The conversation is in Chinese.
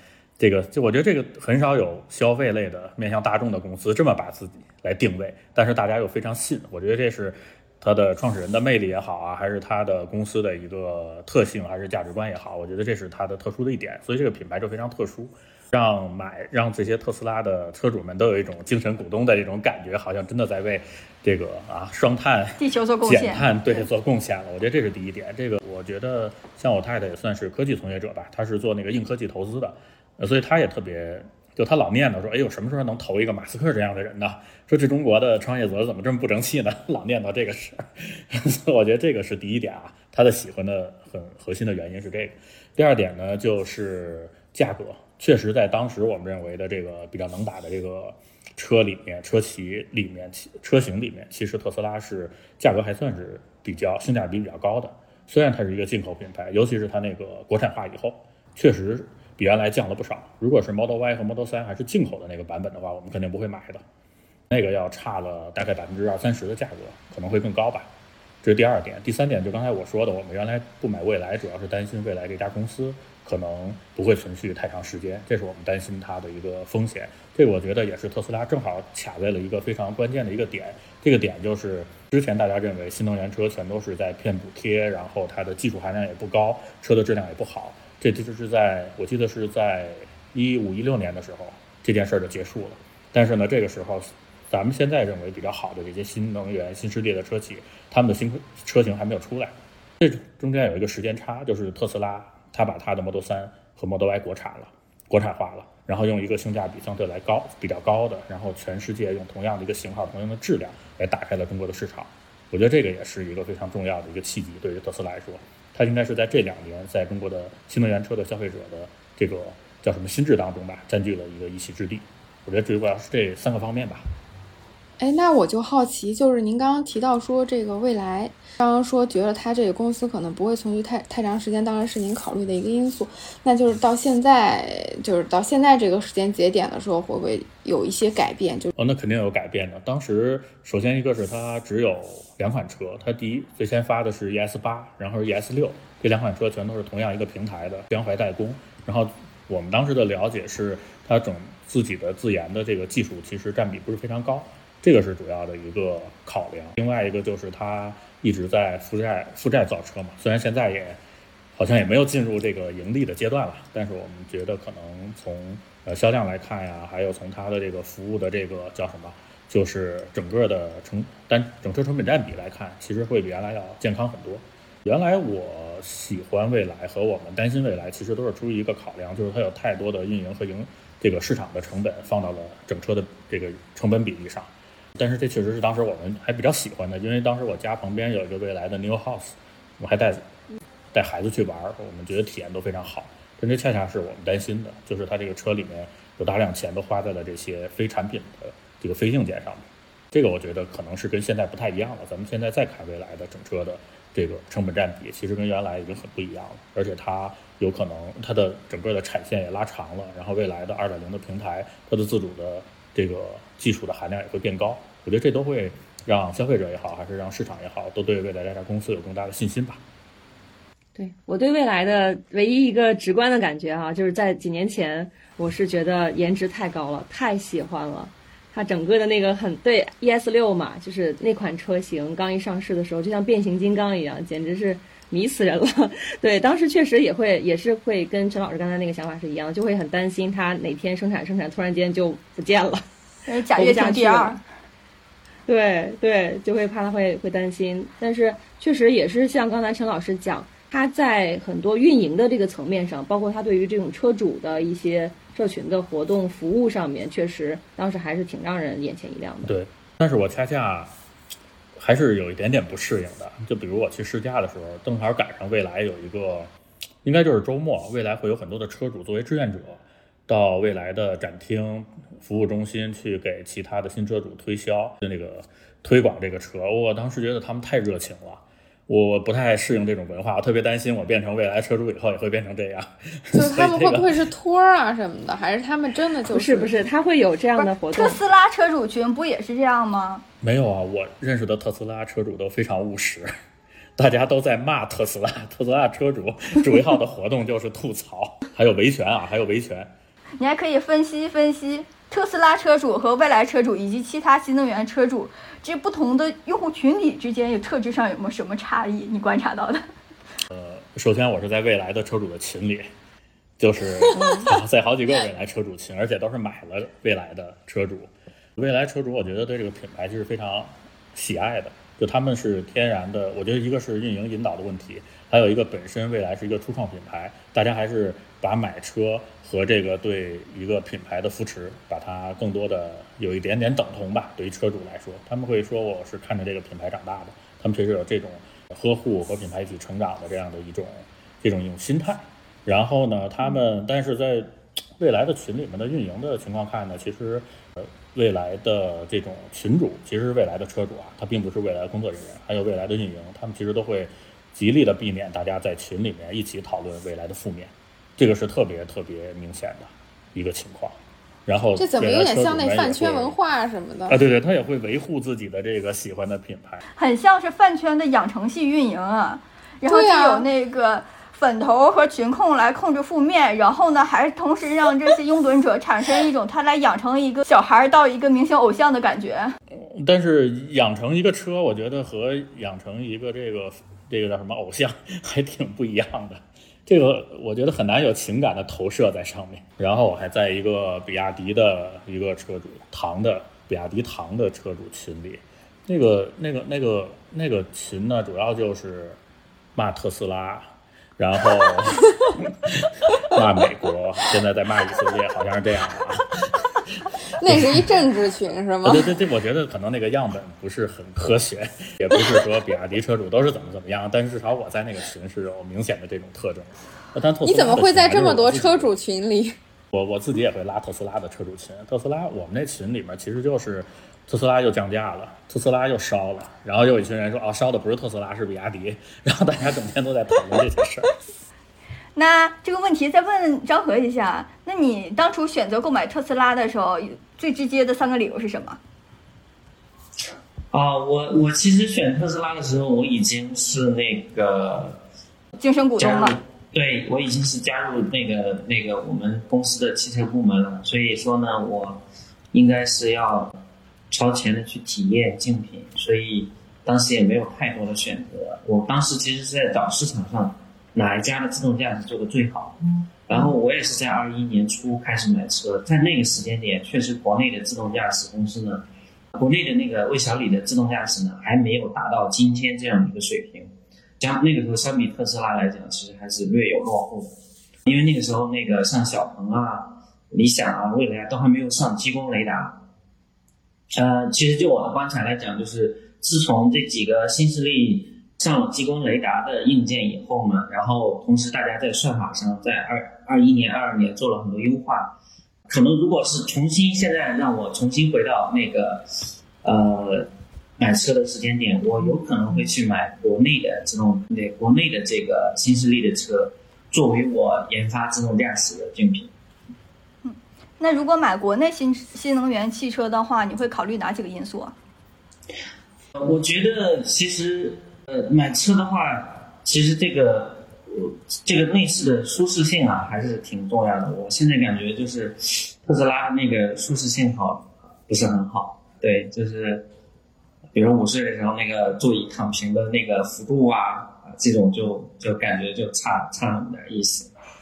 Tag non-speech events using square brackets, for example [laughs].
这个就我觉得这个很少有消费类的面向大众的公司这么把自己来定位，但是大家又非常信，我觉得这是它的创始人的魅力也好啊，还是它的公司的一个特性，还是价值观也好，我觉得这是它的特殊的一点，所以这个品牌就非常特殊，让买让这些特斯拉的车主们都有一种精神股东的这种感觉，好像真的在为这个啊双碳地球做贡献减。碳对做贡献了。我觉得这是第一点。这个我觉得像我太太也算是科技从业者吧，她是做那个硬科技投资的，呃所以她也特别。就他老念叨说：“哎呦，什么时候能投一个马斯克这样的人呢？说这中国的创业者怎么这么不争气呢？[laughs] 老念叨这个事儿，所以我觉得这个是第一点啊。他的喜欢的很核心的原因是这个。第二点呢，就是价格，确实在当时我们认为的这个比较能打的这个车里面、车企里面、车型里面，其实特斯拉是价格还算是比较性价比比较高的。虽然它是一个进口品牌，尤其是它那个国产化以后，确实比原来降了不少。如果是 Model Y 和 Model 3还是进口的那个版本的话，我们肯定不会买的，那个要差了大概百分之二三十的价格，可能会更高吧。这是第二点，第三点就刚才我说的，我们原来不买蔚来，主要是担心蔚来这家公司可能不会存续太长时间，这是我们担心它的一个风险。这个我觉得也是特斯拉正好卡在了一个非常关键的一个点，这个点就是之前大家认为新能源车全都是在骗补贴，然后它的技术含量也不高，车的质量也不好，这其实是在我记得是在一五一六年的时候这件事儿就结束了。但是呢，这个时候咱们现在认为比较好的这些新能源、新势力的车企，他们的新车型还没有出来，这中间有一个时间差，就是特斯拉它把它的 Model 三和 Model Y 国产了，国产化了，然后用一个性价比相对来高、比较高的，然后全世界用同样的一个型号、同样的质量来打开了中国的市场。我觉得这个也是一个非常重要的一个契机，对于特斯拉来说，它应该是在这两年在中国的新能源车的消费者的这个叫什么心智当中吧，占据了一个一席之地。我觉得主要是这三个方面吧。哎，那我就好奇，就是您刚刚提到说这个未来，刚刚说觉得它这个公司可能不会存续太太长时间，当然是您考虑的一个因素。那就是到现在，就是到现在这个时间节点的时候，会不会有一些改变？就哦，那肯定有改变的。当时首先一个是它只有两款车，它第一最先发的是 ES 八，然后是 ES 六，这两款车全都是同样一个平台的江淮代工。然后我们当时的了解是，它整自己的自研的这个技术其实占比不是非常高，这个是主要的一个考量。另外一个就是它一直在负债负债造车嘛，虽然现在也好像也没有进入这个盈利的阶段了，但是我们觉得可能从呃销量来看呀，还有从它的这个服务的这个叫什么，就是整个的成单整车成本占比来看，其实会比原来要健康很多。原来我喜欢未来和我们担心未来，其实都是出于一个考量，就是它有太多的运营和营这个市场的成本放到了整车的这个成本比例上。但是这确实是当时我们还比较喜欢的，因为当时我家旁边有一个未来的 New House，我还带带孩子去玩儿，我们觉得体验都非常好。但这恰恰是我们担心的，就是它这个车里面有大量钱都花在了这些非产品的这个非硬件上面。这个我觉得可能是跟现在不太一样了。咱们现在再看未来的整车的这个成本占比，其实跟原来已经很不一样了，而且它有可能它的整个的产线也拉长了，然后未来的二点零的平台，它的自主的这个技术的含量也会变高。我觉得这都会让消费者也好，还是让市场也好，都对未来这家公司有更大的信心吧。对我对未来的唯一一个直观的感觉哈、就是在几年前，我是觉得颜值太高了，太喜欢了。它整个的那个很对 ES 六嘛，就是那款车型刚一上市的时候，就像变形金刚一样，简直是迷死人了。[laughs] 对，当时确实也会也是会跟陈老师刚才那个想法是一样，就会很担心它哪天生产生产突然间就不见了。呃贾跃亭第二，对对，就会怕他会会担心，但是确实也是像刚才陈老师讲，他在很多运营的这个层面上，包括他对于这种车主的一些社群的活动服务上面，确实当时还是挺让人眼前一亮的。对，但是我恰恰还是有一点点不适应的。就比如我去试驾的时候，正好赶上未来有一个，应该就是周末，未来会有很多的车主作为志愿者，到未来的展厅服务中心去给其他的新车主推销，就那个推广这个车。我当时觉得他们太热情了。我不太适应这种文化，我特别担心我变成未来车主以后也会变成这样。就是他们会不会是托儿啊什么的，还是他们真的就不是不是，他会有这样的活动特。斯拉车主群不也是这样吗？没有啊，我认识的特斯拉车主都非常务实，大家都在骂特斯拉。特斯拉车主主要的活动就是吐槽，还有维权啊，还有维权。你还可以分析分析特斯拉车主和蔚来车主以及其他新能源车主这不同的用户群体之间有特质上有没有什么差异？你观察到的？呃首先，我是在未来的车主的群里，就是 [laughs] 在好几个未来车主群，而且都是买了未来的车主。未来车主，我觉得对这个品牌是非常喜爱的，就他们是天然的。我觉得一个是运营引导的问题，还有一个本身未来是一个初创品牌，大家还是把买车和这个对一个品牌的扶持，把它更多的有一点点等同吧。对于车主来说，他们会说我是看着这个品牌长大的，他们确实有这种呵护和品牌一起成长的这样的一种这种一种心态。然后呢，他们但是在未来的群里面的运营的情况看呢，其实呃未来的这种群主其实是未来的车主啊，他并不是未来的工作人员，还有未来的运营，他们其实都会极力的避免大家在群里面一起讨论未来的负面，这个是特别特别明显的一个情况。然后这怎么有点像那饭圈文化化什么的啊？对对，他也会维护自己的这个喜欢的品牌。很像是饭圈的养成系运营啊，然后就有那个粉头和群控来控制负面，然后呢，还同时让这些拥趸者产生一种他来养成一个小孩到一个明星偶像的感觉。但是养成一个车，我觉得和养成一个这个这个叫什么偶像还挺不一样的。这个我觉得很难有情感的投射在上面。然后我还在一个比亚迪的一个车主唐的比亚迪唐的车主群里，那个那个那个那个群呢，主要就是骂特斯拉，然后 [laughs] 骂美国，现在在骂以色列，好像是这样的。那是一政治群是吗 [laughs] 啊，？对对对，我觉得可能那个样本不是很科学，也不是说比亚迪车主都是怎么怎么样，但是至少我在那个群是有明显的这种特征。那但特你怎么会在这么多车主？群里？[laughs] 我我自己也会拉特斯拉的车主群。特斯拉我们那群里面其实就是特斯拉又降价了，特斯拉又烧了，然后又有一群人说啊烧的不是特斯拉是比亚迪，[laughs] 然后大家整天都在讨论这些事儿。那这个问题再问张和一下，那你当初选择购买特斯拉的时候，最直接的三个理由是什么？啊、我我其实选特斯拉的时候，我已经是那个精神股东了。，对我已经是加入那个那个我们公司的汽车部门了，所以说呢，我应该是要超前的去体验竞品，所以当时也没有太多的选择。我当时其实是在找市场上哪一家的自动驾驶做的最好，然后我也是在二一年初开始买车，在那个时间点，确实国内的自动驾驶公司呢，国内的那个魏小李的自动驾驶呢，还没有达到今天这样一个水平。相那个时候相比特斯拉来讲，其实还是略有落后的，因为那个时候那个像小鹏啊、理想啊、蔚来啊都还没有上激光雷达。呃，其实就我的观察来讲，就是自从这几个新势力上了激光雷达的硬件以后呢，然后同时大家在算法上在二二一年、二二年做了很多优化。可能如果是重新现在让我重新回到那个呃买车的时间点，我有可能会去买国内的这种对国内的这个新势力的车，作为我研发自动驾驶的竞品。嗯那如果买国内新新能源汽车的话，你会考虑哪几个因素啊？我觉得其实呃买车的话，其实这个这个内饰的舒适性啊还是挺重要的。我现在感觉就是特斯拉那个舒适性好不是很好，对，就是比如午睡的时候那个座椅躺平的那个幅度啊，啊这种就就感觉就差差那么点意思。